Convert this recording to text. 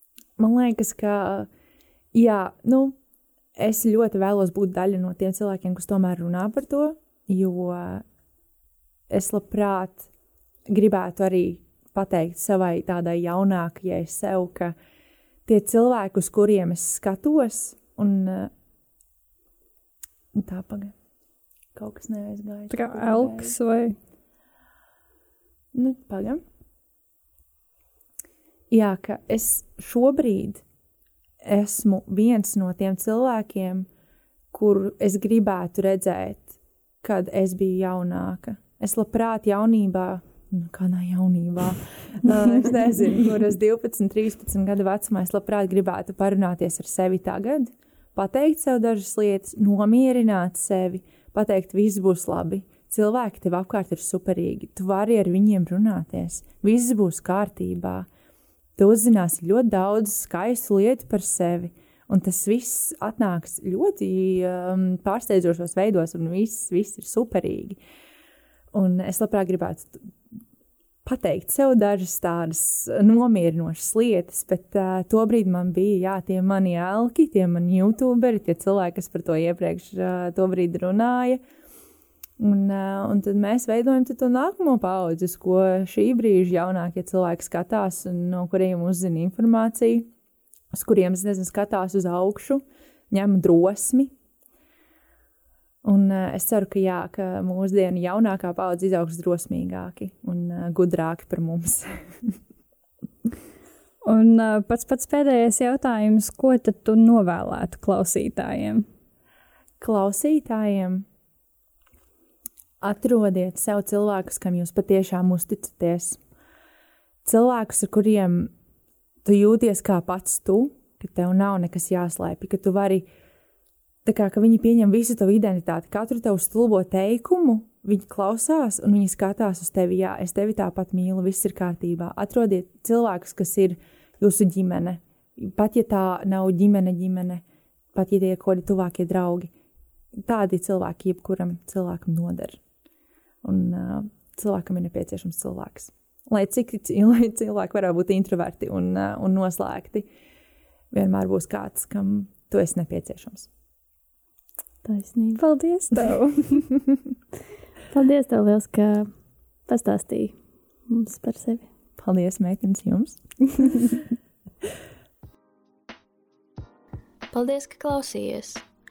man liekas, ka jā, nu, es ļoti vēlos būt daļa no tiem cilvēkiem, kas tomēr runā par to, jo es labprāt gribētu arī pateikt savai tādai jaunākajai sev, ka tie cilvēki, uz kuriem es skatos, un, un tā pagaidi. Kaut kas neaizgāja. Tā kā elks vai Nu, pagaidi. Jā, ka es šobrīd esmu viens no tiem cilvēkiem, kuru es gribētu redzēt, kad es biju jaunāka. Es labprāt jaunībā, nu, kādā jaunībā, es nezinu, kur es 12, 13 gadu vecumā, es labprāt gribētu parunāties ar sevi tagad, pateikt sev dažas lietas, nomierināt sevi, pateikt, viss būs labi. Cilvēki tev apkārt ir superīgi, tu vari ar viņiem runāties, viss būs kārtībā tu uzzināsi ļoti daudz skaistu lietu par sevi. Un tas viss atnāks ļoti um, pārsteidzošos veidos, un viss, viss ir superīgi. Un es labprāt gribētu pateikt sev dažas tādas nomierinošas lietas, bet uh, tobrīd man bija jā, tie mani elki, tie mani youtuberi, tie cilvēki, kas par to iepriekš uh, runāja. Uh, Un, uh, un tad mēs veidojam to nākamo paudzi, ko šī brīža jaunākie cilvēki skatās un no kuriem uzzina informāciju, uz kuriem nezinu, skatās uz augšu, ņem drosmi. Un uh, es ceru, ka, jā, ka mūsdienu jaunākā paudze izaugs drosmīgāki un uh, gudrāki par mums. un pats pats pēdējais jautājums, ko tad tu novēlētu klausītājiem? Klausītājiem Atrodiet sev cilvēkus, kam jūs patiešām uzticaties. Cilvēkus, ar kuriem tu jūties kā pats tu, ka tev nav nekas jāslēpj, ka tu vari, kā ka viņi pieņem visu tavu identitāti, katru tavu stulbo teikumu, viņi klausās un viņi skatās uz tevi, jā, es tevi tāpat mīlu, viss ir kārtībā. Atrodiet cilvēkus, kas ir jūsu ģimene, pat ja tā nav ģimene, ģimene, pat ja tie ir kaut kādi tuvākie draugi. Tādi cilvēki jebkuram cilvēkam noder un uh, cilvēkam ir nepieciešams cilvēks. Lai cik lai cilvēki varētu būt introverti un, uh, un noslēgti, vienmēr būs kāds, kam tu esi nepieciešams. Taisnība. Paldies! Tev. Paldies, tev liels, ka pastāstīji mums par sevi. Paldies, meitenes, jums! Paldies, ka klausījies!